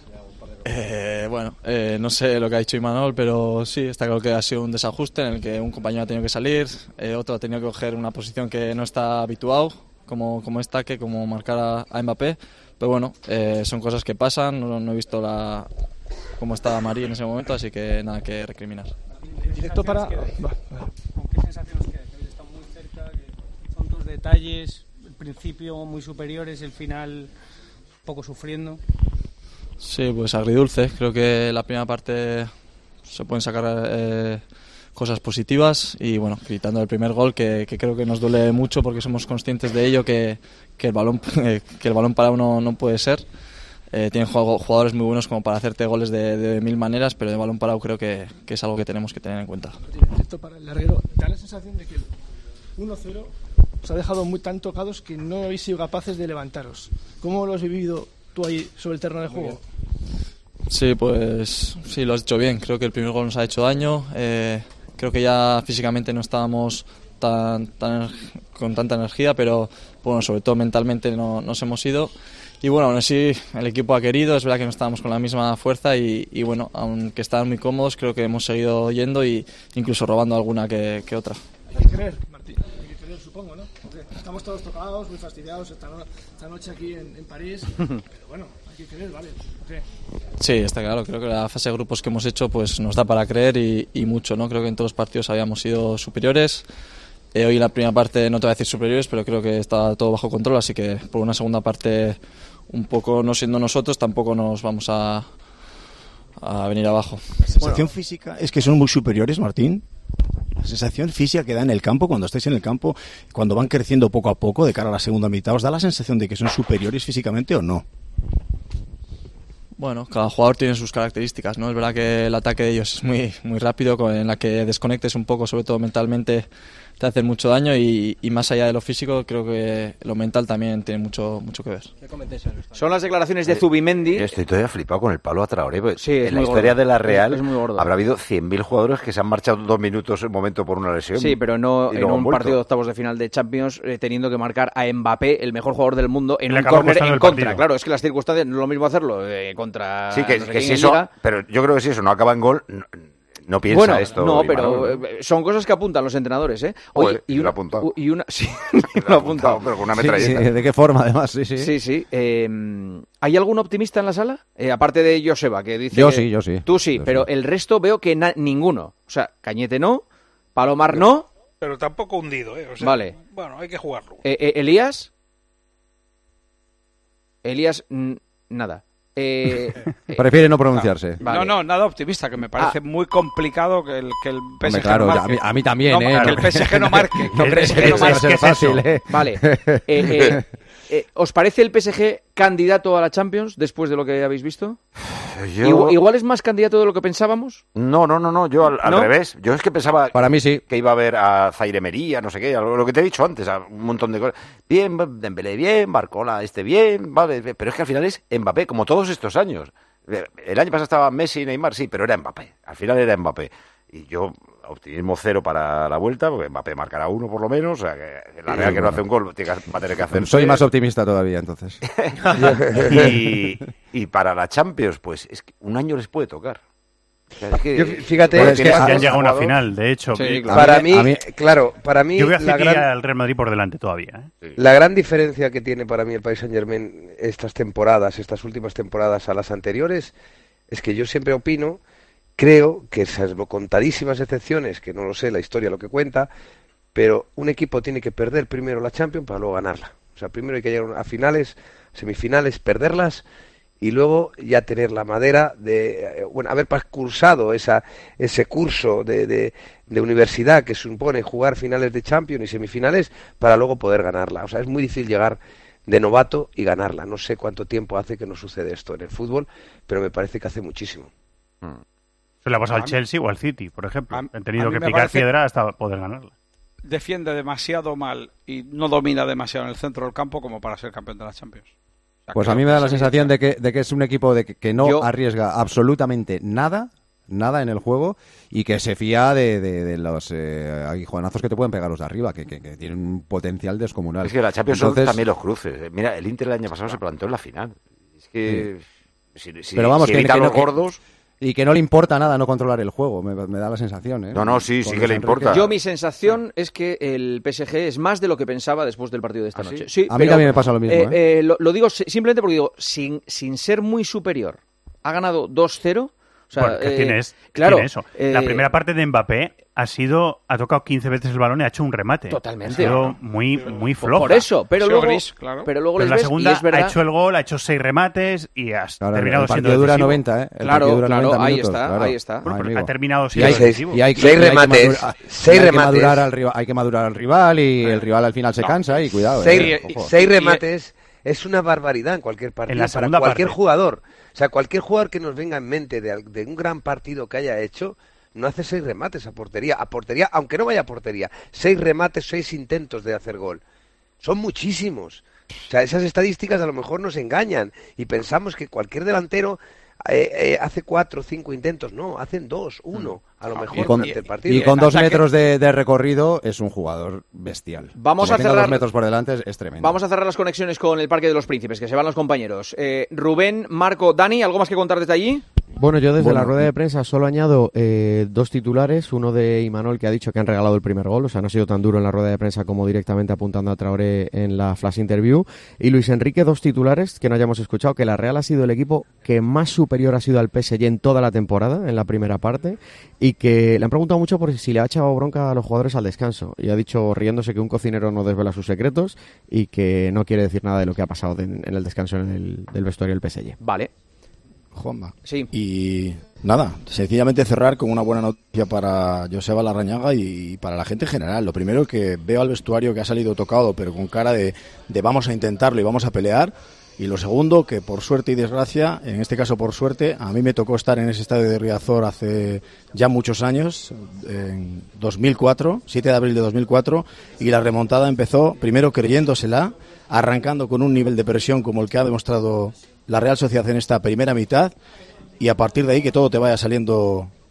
Eh, bueno, eh, no sé lo que ha dicho Imanol, pero sí, está claro que ha sido un desajuste en el que un compañero ha tenido que salir, otro ha tenido que coger una posición que no está habituado, como, como esta, que como marcar a, Mbappé. Pero bueno, son cosas que pasan, no he visto la, como estaba María en ese momento, así que nada que recriminar. Directo para... ¿Con qué sensaciones queda? Que estado muy cerca, que son tus detalles, el principio muy superiores, el final poco sufriendo. Sí, pues agridulce. Creo que la primera parte se pueden sacar eh, cosas positivas y bueno, gritando el primer gol que, creo que nos duele mucho porque somos conscientes de ello, que, que el balón que el balón para uno no puede ser eh, tienen jugadores muy buenos como para hacerte goles de, mil maneras, pero de balón parado creo que, es algo que tenemos que tener en cuenta. Esto para el larguero, da la sensación de que el 1-0 os ha dejado muy tan tocados que no habéis sido capaces de levantaros. ¿Cómo lo has vivido tú ahí sobre el terreno de juego? Sí, pues sí, lo has hecho bien. Creo que el primer gol nos ha hecho daño. Eh, creo que ya físicamente no estábamos tan, con tanta energía, pero bueno, sobre todo mentalmente no, nos hemos ido. Y bueno, aún así el equipo ha querido, es verdad que no estábamos con la misma fuerza y, bueno, aunque estaban muy cómodos, creo que hemos seguido yendo y incluso robando alguna que, otra. Hay que creer, Martín, hay que creer, supongo, ¿no? estamos todos tocados, muy fastidiados esta, noche aquí en, París, pero bueno, hay que creer, ¿vale? Sí, está claro, creo que la fase de grupos que hemos hecho pues nos da para creer y, y mucho, ¿no? Creo que en todos los partidos habíamos sido superiores. Eh, hoy en la primera parte no te voy a decir superiores, pero creo que está todo bajo control, así que por una segunda parte un poco no siendo nosotros, tampoco nos vamos a, a venir abajo. La sensación física es que son muy superiores, Martín. La sensación física que da en el campo, cuando estáis en el campo, cuando van creciendo poco a poco de cara a la segunda mitad, ¿os da la sensación de que son superiores físicamente o no? Bueno, cada jugador tiene sus características, ¿no? Es verdad que el ataque de ellos es muy, muy rápido, en la que desconectes un poco, sobre todo mentalmente, te hacen mucho daño y, más allá de lo físico, creo que lo mental también tiene mucho, mucho que ver. Son las declaraciones de Zubimendi. estoy todavía flipado con el palo a Traoré. Sí, en la historia de la Real habrá habido 100.000 jugadores que se han marchado dos minutos en momento por una lesión. Sí, pero no en un partido de octavos de final de Champions eh, teniendo que marcar a Mbappé, el mejor jugador del mundo, en un córner en contra. Claro, es que las circunstancias no es lo mismo hacerlo eh, contra. Sí, que, si eso. Pero yo creo que si eso no acaba en gol no piensa bueno, esto. No, pero eh, son cosas que apuntan los entrenadores, ¿eh? Oye, y, una, apuntado. y una, sí, lo apuntado, pero con una metralleta. ¿De qué forma, además? Sí, sí. Sí, sí. Em, ¿Hay algún optimista en la sala? Eh, aparte de Joseba, que dice. Yo sí, yo sí. Tú sí, pero el resto veo que ninguno. O sea, Cañete no, Palomar no. Pero tampoco hundido, ¿eh? vale. Bueno, hay que jugarlo. Eh, ¿Elías? Elías, nada. Eh, Prefiere no pronunciarse. No, no, nada optimista, que me parece ah. muy complicado que el, que el PSG claro, no marque. A, mí, también, ¿eh? Que el PSG no marque. no crees que, no marque. fácil, ¿eh? Vale. Eh, eh, ¿Os parece el PSG candidato a la Champions después de lo que habéis visto? Igual, es más candidato de lo que pensábamos. No, no, no, no. Yo al, revés. Yo es que pensaba Para mí sí. que iba a haber a Zairemería, no sé qué, lo que te he dicho antes, a un montón de cosas. Bien, Dembélé bien, Barcola este bien, vale, pero es que al final es Mbappé, como todos estos años. El año pasado estaba Messi y Neymar, sí, pero era Mbappé. Al final era Mbappé. Y yo optimismo cero para la vuelta, porque Mbappé marcará uno por lo menos, o sea, que la Real que no hace un gol va a tener que hacer. Soy más optimista todavía, entonces. y, para la Champions, pues es que un año les puede tocar. fíjate, que, han llegado a una final, de hecho. para mí, claro, para mí. Yo voy a la gran, al Real Madrid por delante todavía. ¿eh? La gran diferencia que tiene para mí el País Saint Germain estas temporadas, estas últimas temporadas a las anteriores, es que yo siempre opino Creo que, salvo contadísimas excepciones, que no lo sé, la historia lo que cuenta, pero un equipo tiene que perder primero la Champions para luego ganarla. O sea, primero hay que llegar a finales, semifinales, perderlas y luego ya tener la madera de, eh, bueno, haber cursado esa, ese curso de, de, universidad que supone jugar finales de Champions y semifinales para luego poder ganarla. O sea, es muy difícil llegar de novato y ganarla. No sé cuánto tiempo hace que no sucede esto en el fútbol, pero me parece que hace muchísimo. Mm. Se le ha pasado al Chelsea o al City, por ejemplo. Han tenido que picar piedra hasta poder ganarla. Defiende demasiado mal y no domina demasiado en el centro del campo como para ser campeón de la Champions. pues a mí me da la sensación de que, de que es un equipo de que, no arriesga absolutamente nada nada en el juego y que se fía de, de, los eh, juanazos que te pueden pegar los de arriba, que, que, tienen un potencial descomunal. Es que la Champions son también los cruces. Mira, el Inter el año pasado se plantó en la final. Es que... Si, Pero vamos, que, los gordos... Y que no le importa nada no controlar el juego, me, da la sensación. ¿eh? No, no, sí, sí que le importa. Yo mi sensación es que el PSG es más de lo que pensaba después del partido de esta ¿Ah, noche. Sí, a mí también me pasa lo mismo. Eh, ¿eh? lo, digo simplemente porque digo, sin, sin ser muy superior, ha ganado 2-0 bueno, ¿qué tiene, claro, eso? la eh, primera parte de Mbappé ha sido ha tocado 15 veces el balón y ha hecho un remate. Totalmente. Ha sido muy muy flojo. Por eso, pero luego pero luego la segunda ha hecho el gol, ha hecho seis remates y ha terminado el siendo dura 90, ¿eh? claro, dura claro, 90 ahí está, ahí está. ha terminado siendo y hay, decisivo. Y hay, seis remates, seis remates. Que madurar al rival, hay que madurar al rival y el rival al final se cansa y cuidado. Seis, eh, seis remates es una barbaridad en cualquier partido para cualquier jugador. O sea, cualquier jugador que nos venga en mente de, un gran partido que haya hecho, no hace seis remates a portería, a portería, aunque no vaya a portería, seis remates, seis intentos de hacer gol. Son muchísimos. O sea, esas estadísticas a lo mejor nos engañan y pensamos que cualquier delantero eh, eh, hace cuatro o cinco intentos, no, hacen dos, uno, a lo mejor y con, el partido. Y con dos metros de, recorrido es un jugador bestial. Vamos a cerrar dos metros por delante es, tremendo. Vamos a cerrar las conexiones con el Parque de los Príncipes, que se van los compañeros. Eh, Rubén, Marco, Dani, ¿algo más que contar desde allí? Bueno, yo desde la rueda de prensa solo añado eh, dos titulares. Uno de Imanol que ha dicho que han regalado el primer gol, o sea, no ha sido tan duro en la rueda de prensa como directamente apuntando a Traoré en la flash interview. Y Luis Enrique, dos titulares que no hayamos escuchado, que la Real ha sido el equipo que más superior ha sido al PSG en toda la temporada, en la primera parte, y que le han preguntado mucho por si le ha echado bronca a los jugadores al descanso. Y ha dicho, riéndose, que un cocinero no desvela sus secretos y que no quiere decir nada de lo que ha pasado en, el descanso en el, del vestuario del PSG. Vale. Juanma. Sí. Y nada, sencillamente cerrar con una buena noticia para Joseba Larrañaga y para la gente en general. Lo primero que veo al vestuario que ha salido tocado, pero con cara de, de vamos a intentarlo y vamos a pelear. Y lo segundo, que por suerte y desgracia, en este caso por suerte, a mí me tocó estar en ese estadio de Riazor hace ya muchos años, en 2004, 7 de abril de 2004, y la remontada empezó primero creyéndosela, arrancando con un nivel de presión como el que ha demostrado la Real Sociedad en esta primera mitad, y a partir de ahí que todo te vaya saliendo